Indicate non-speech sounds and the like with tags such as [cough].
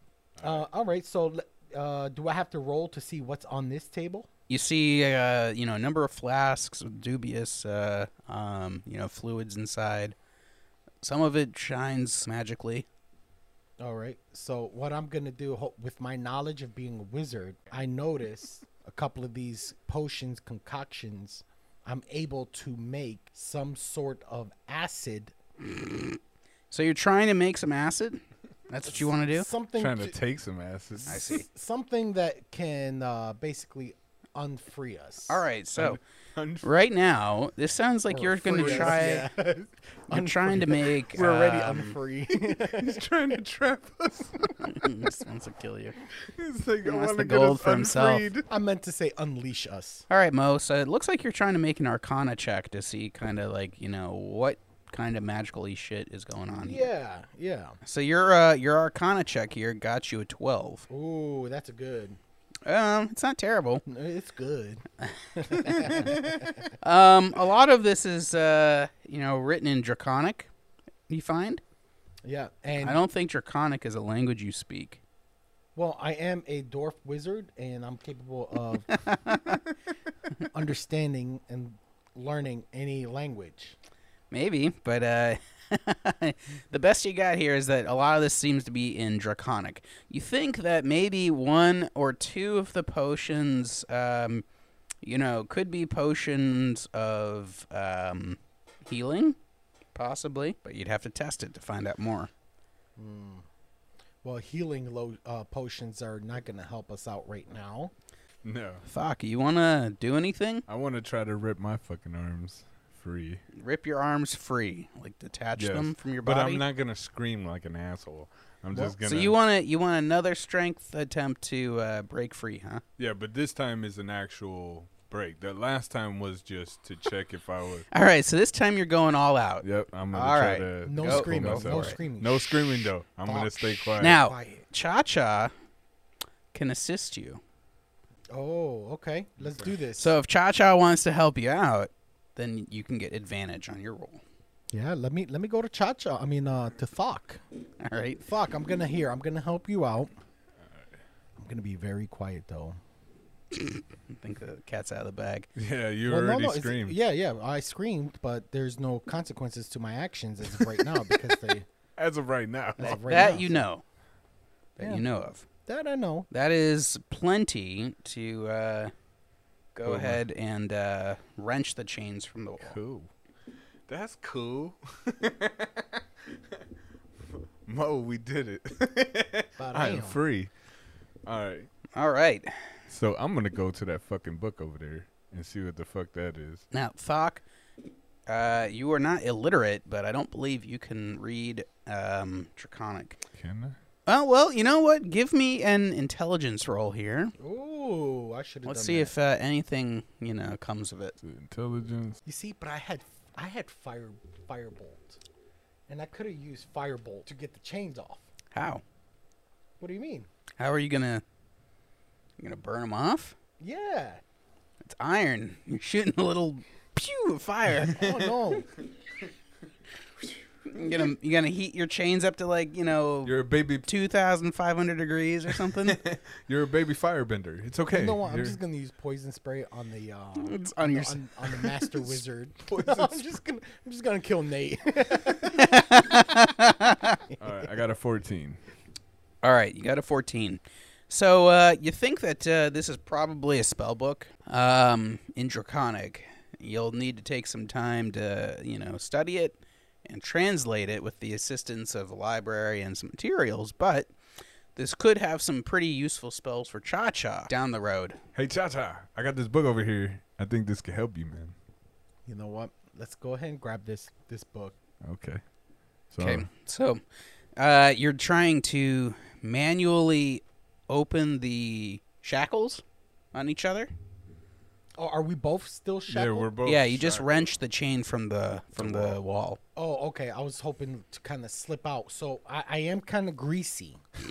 Uh, all right, so le- uh, do I have to roll to see what's on this table? You see, uh, you know, a number of flasks with dubious, uh, um, you know, fluids inside. Some of it shines magically. All right. So what I'm gonna do ho- with my knowledge of being a wizard, I notice a couple of these potions concoctions. I'm able to make some sort of acid. So you're trying to make some acid? That's what you want to do? Something. Trying to to- take some acid. I see. something that can uh, basically unfree us. All right, so right now, this sounds like you're going to free us, try. [laughs] yeah. I'm trying to make. We're already um, [laughs] unfree. He's trying to trap us. this wants to kill you. It's like, I wants wanna the get us gold for himself. unfreed. I meant to say unleash us. All right, Mo. So it looks like you're trying to make an Arcana check to see kind of like you know what kind of magical shit is going on here. Yeah, yeah. So your uh, your Arcana check here got you a twelve. Ooh, that's a good. Um, it's not terrible. It's good. Um, a lot of this is uh, you know, written in Draconic. You find? Yeah, and I don't think Draconic is a language you speak. Well, I am a dwarf wizard, and I'm capable of [laughs] understanding and learning any language. Maybe, but uh, [laughs] the best you got here is that a lot of this seems to be in Draconic. You think that maybe one or two of the potions, um, you know, could be potions of um, healing, possibly, but you'd have to test it to find out more. Well, healing lo- uh, potions are not going to help us out right now. No. Fuck, you want to do anything? I want to try to rip my fucking arms free. Rip your arms free, like detach Yes. them from your But body. I'm not going to scream like an asshole. I'm just going to. So you want to you want another strength attempt to uh, break free, huh? Yeah, but this time is an actual break. The last time was just to check if I was. All right, so this time you're going all out. Yep, I'm gonna All try right. to. control Go- go No screaming. myself. No for it. screaming. No screaming though. I'm gonna Fuck. stay quiet. Now, Quiet. Cha Cha can assist you. Oh, okay. Let's do this. So if Cha Cha wants to help you out, then you can get advantage on your roll. [laughs] yeah, let me let me go to Cha Cha. I mean, uh, to Thok. All right. Thok, I'm gonna hear. I'm gonna help you out. I'm gonna be very quiet though. I think the cat's out of the bag. [laughs] yeah, you Well, already it's- screamed. Yeah, yeah. I screamed, but there's no consequences to my actions as of right now because [laughs] they. As of right now. As of right that now. you know. That Yeah. you know of. That I know. That is plenty to uh, go Boomer. ahead and uh, wrench the chains from the wall. [laughs] Cool. That's cool. [laughs] Mo, we did it. [laughs] I'm Bam. free. All right. All right. So I'm gonna go to that fucking book over there and see what the fuck that is. Now, Thok, uh, you are not illiterate, but I don't believe you can read um, Draconic. Can Oh, well, you know what? Give me an intelligence roll here. Ooh, I should have. Let's done see that. if uh, anything, you know, comes of it. I? Intelligence. You see, but I had I had fire firebolt, and I could have used firebolt to get the chains off. How? What do you mean? How are you going to you going to burn them off? Yeah. It's iron. [laughs] You're shooting a little pew of fire. Oh no. [laughs] you're going to you're going to heat your chains up to like, you know, You're a baby. 2500 degrees or [laughs] something. You're a baby firebender. It's okay. You know what? I'm You're- just gonna use poison spray on the uh, It's on your s- on, on the [laughs] master wizard. I'm just gonna I'm just gonna kill Nate. All right. I got a 14. All right, you got a 14. So uh, you think that uh, this is probably a spell book um, in Draconic. You'll need to take some time to, you know, study it and translate it with the assistance of a library and some materials, but this could have some pretty useful spells for Cha Cha down the road. Hey, Cha Cha, I got this book over here. I think this could help you, man. you know what? Let's go ahead and grab this this book. Okay. So, Okay, so uh, you're trying to manually open the shackles on each other? Oh, are we both still Yeah, shackled? we're both. yeah, you just shackled. wrench the chain from the from the wall. oh, okay. I was hoping to kind of slip out, so I, I am kind of greasy,